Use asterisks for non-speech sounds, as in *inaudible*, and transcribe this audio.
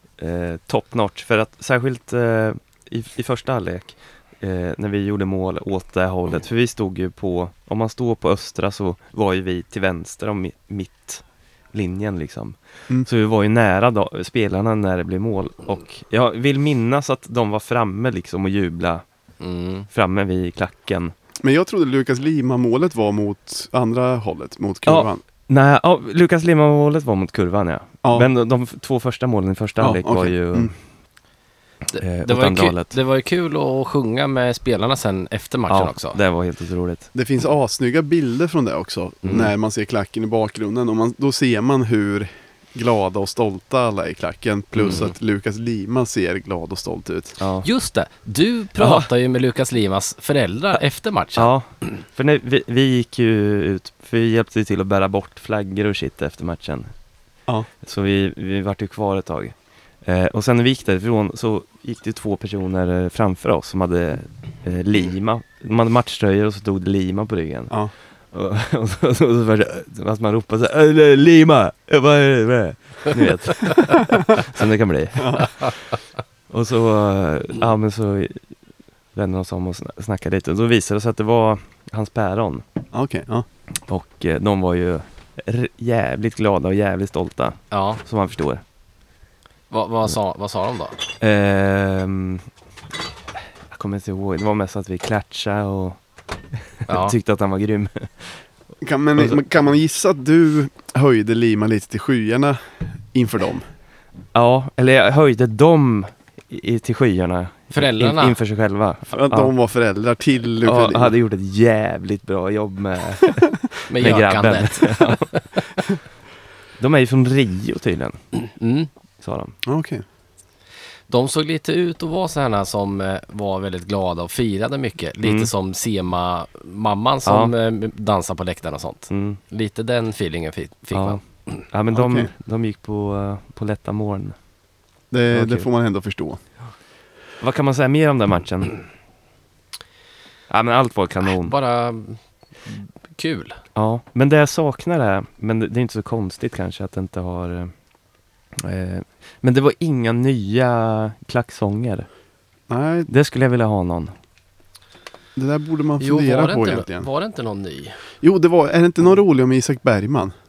eh, top notch. För att särskilt eh, i, i första halvlek eh, när vi gjorde mål åt det här hållet. För vi stod ju på, om man står på östra så var ju vi till vänster om mi- mittlinjen liksom. Mm. Så vi var ju nära då, spelarna när det blev mål. Och jag vill minnas att de var framme liksom och jubla Mm. framme vid klacken. Men jag trodde Lukas Lima-målet var mot andra hållet, mot kurvan. Nej, ja, Lukas Lima-målet var mot kurvan ja. Ja, Men de, de f- två första målen i första Ja, halvlek var okej. ju Mm. eh, Det, åt var ju andra kul, hållet. det var ju kul att sjunga med spelarna sen efter matchen också. det var helt otroligt. det finns assnygga bilder från det också. Mm. När man ser klacken i bakgrunden. Och man, då ser man hur glada och stolta alla är i klacken. Plus Mm. att Lukas Lima ser glad och stolt ut. Ja. Just det, du pratar ju med Lukas Limas föräldrar efter matchen. ja, för när vi, vi gick ju ut, för vi hjälpte ju till att bära bort flaggor och shit efter matchen. Ja. Så vi, vi vart ju kvar ett tag. Eh, och sen när vi gick därifrån så gick det ju två personer eh, framför oss som hade eh, lima, de hade matchtröjor och så stod det lima på ryggen. Ja. Och, *laughs* och så, och så var det, att man ropade så här, "Äh, lima, Äh, vad är det? vad är det?" Ni vet. Som det kan bli. Och så, eh, ja men så vände de oss om och sna- snackade lite. Och då visade det sig att det var hans päron. Ja, Ah, Okej, ja. Och eh, de var ju r- jävligt glada och jävligt stolta, Ja. som man förstår. Vad, vad, sa, vad sa de då? Ehm, jag kommer inte ihåg, det var mest att vi klatschade och Ja. tyckte att han var grym. *laughs* Kan Alltså- man, kan man gissa att du höjde Lima lite till skyarna inför dem? Ja, eller jag höjde dem i, till skyarna. Föräldrarna. In, inför sig själva. För att Ja. de var föräldrar till Ja, Luffelin. hade gjort ett jävligt bra jobb med, med med grabben. gökandet. *laughs* Ja. de är ju från Rio tydligen, Mm. sa de. Ja, Ah, Okej. De såg lite ut att vara sådana som eh, var väldigt glada och firade mycket. Lite Mm. som Sema-mamman som eh, dansar på läktaren och sånt. Mm. Lite den feelingen fi- fick Ja. man. ja, men de, Okej. de gick på, eh, på lätta moln. Det, Okej. det får man ändå förstå. Vad kan man säga mer om den matchen? *clears throat* Ja, men allt var kanon. Bara mm, kul. Ja, men det jag saknar är, men det det är inte så konstigt kanske att det inte har... Eh, men det var inga nya klacksånger. Nej, Det skulle jag vilja ha någon. det där borde man Jo, var fundera det, på inte, egentligen. var det inte någon ny? Jo, det var, är det inte någon rolig om Isak Bergman?